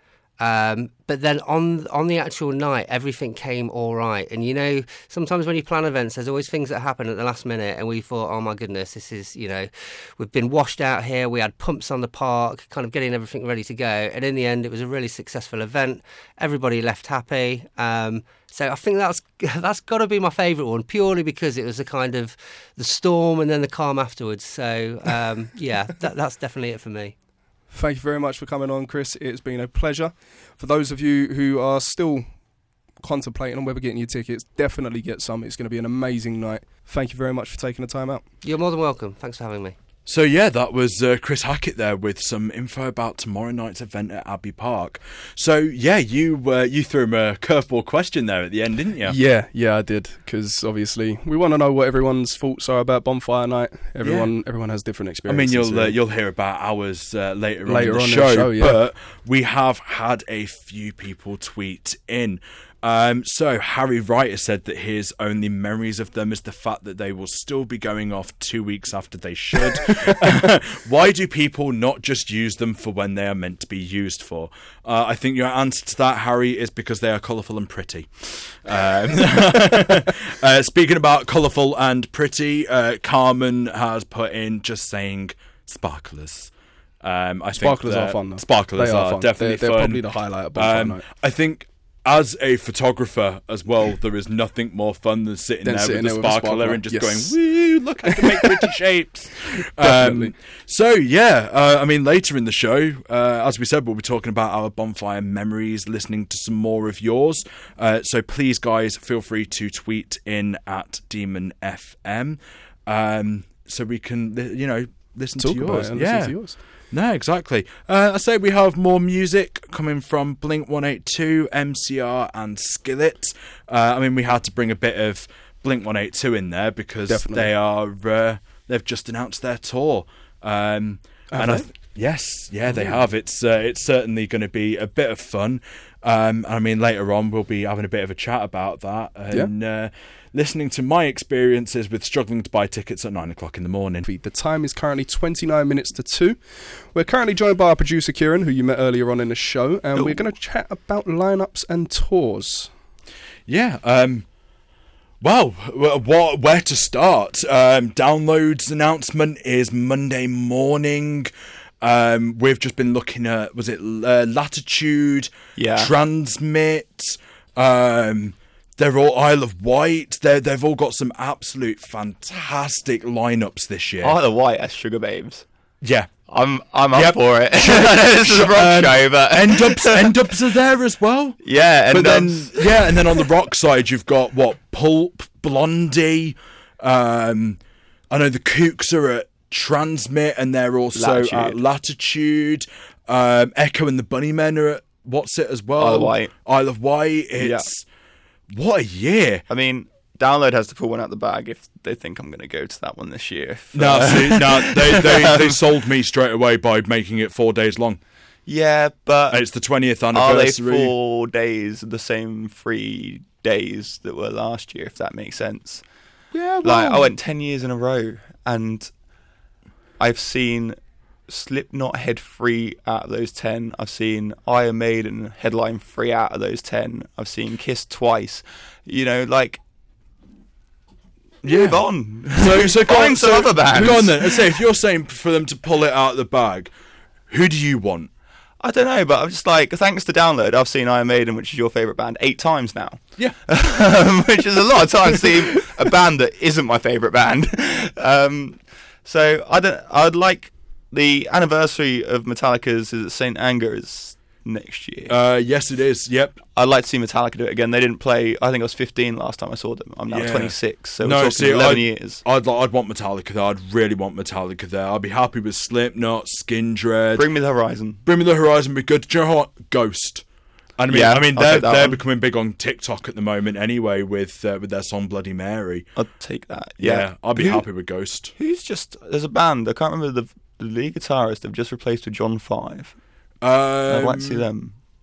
Um, but then on on the actual night, everything came all right. And you know, sometimes when you plan events, there's always things that happen at the last minute. And we thought, oh my goodness, this is you know, we've been washed out here. We had pumps on the park, kind of getting everything ready to go. And in the end, it was a really successful event. Everybody left happy. Um, so I think that's that's got to be my favourite one, purely because it was a kind of the storm and then the calm afterwards. So um, yeah, that, that's definitely it for me. Thank you very much for coming on, Chris. It's been a pleasure. For those of you who are still contemplating on whether getting your tickets, definitely get some. It's going to be an amazing night. Thank you very much for taking the time out. You're more than welcome. Thanks for having me. So yeah, that was uh, Chris Hackett there with some info about tomorrow night's event at Abbey Park. So yeah, you uh, you threw him a curveball question there at the end, didn't you? Yeah, yeah, I did because obviously we want to know what everyone's thoughts are about bonfire night. Everyone, everyone has different I experiences. mean, you'll yeah. uh, you'll hear about ours uh, later, Later on, on in in the the show, show, yeah. But we have had a few people tweet in. Um, so Harry Wright has said that his only memories of them is the fact that they will still be going off two weeks after they should. Why do people not just use them for when they are meant to be used for? Uh, I think your answer to that, Harry, is because they are colourful and pretty. Um, uh, speaking about colourful and pretty, uh, Carmen has put in just saying sparklers. Um, I Sparklers think are that- fun though. Sparklers They are, fun. definitely they're, fun. they're probably the highlight of bonfire Um, night. I think as a photographer as well, there is nothing more fun than sitting Mm. Than there sitting with there the with a sparkler sparkler, and just yes. going, "Woo! Look, I can make pretty shapes." Um, Definitely. so yeah, uh, I mean, later in the show, uh, as we said, we'll be talking about our bonfire memories, listening to some more of yours. Uh, so please, guys, feel free to tweet in at Demon FM, um, so we can, li- you know, listen Talk to about yours. it and yeah. listen to yours. No, exactly. Uh, I say we have more music coming from Blink 182, MCR, and Skillet. Uh, I mean, we had to bring a bit of Blink 182 in there because Definitely. they are uh, they've just announced their tour. Um, and I th- yes, yeah, they have. It's uh, it's certainly going to be a bit of fun. Um, I mean, later on we'll be having a bit of a chat about that and uh, listening to my experiences with struggling to buy tickets at nine o'clock in the morning. feed. The time is currently 29 minutes to 2. We're currently joined by our producer Kieran, who you met earlier on in the show, and Oh. we're going to chat about lineups and tours. Yeah. Um, well, what, where to start? Um, downloads announcement is Monday morning. Um, we've just been looking at was it uh, latitude? Yeah. Transmit. Um, they're all Isle of Wight. They they've all got some absolute fantastic lineups this year. Oh, the white as sugar babes. yeah. I'm I'm up Yep. for it. I know this is a rock Um, show, but End ups, end ups are there as well. yeah, and but then then yeah, and then on the rock side you've got what Pulp, Blondie. Um, I know the Kooks are at Transmit, and they're also at Latitude. Latitude. Um, Echo and the Bunnymen are at what's it as well? Isle of Wight. Isle of Wight. It's what a year. I mean, download has to pull one out the bag if they think I'm going to go to that one this year. If, No, uh, see, no, they, they, they sold me straight away by making it four days long. yeah, but It's the twentieth are they anniversary. four days the same three days that were last year? If that makes sense. yeah, Like I went ten years in a row, and I've seen Slipknot head three out of those ten. I've seen Iron Maiden headline three out of those ten. I've seen Kiss twice. You know, like move on. So, so go on, Find some so, other bands. Go on then. Let's say if you're saying for them to pull it out of the bag, who do you want? I don't know, but I'm just like thanks to download, I've seen Iron Maiden, which is your favorite band, eight times now. Yeah. um, which is a lot of times seeing a band that isn't my favourite band. Um, so I don't. I'd like the anniversary of Metallica's is at St Anger is next year. Uh, yes, it is. Yep. I'd like to see Metallica do it again. They didn't play. I think I was 15 last time I saw them. I'm now Yeah. 26, so we're no, talking see, 11 I'd, years. I'd, li- I'd want Metallica there. I'd really want Metallica there. I'd be happy with Slipknot, Skindred. Bring, Bring me the horizon. Bring Me the Horizon would be good. Do you know what? Ghost. And I mean, Yeah, I mean, I'll they're take that they're one. becoming big on TikTok at the moment anyway with uh, with their song Bloody Mary. I'd take that. Yeah, Yeah, I'd be Who- happy with Ghost. Who's just there's a band I can't remember the the lead guitarist they've just replaced with John Five. Um, I'd like to see them.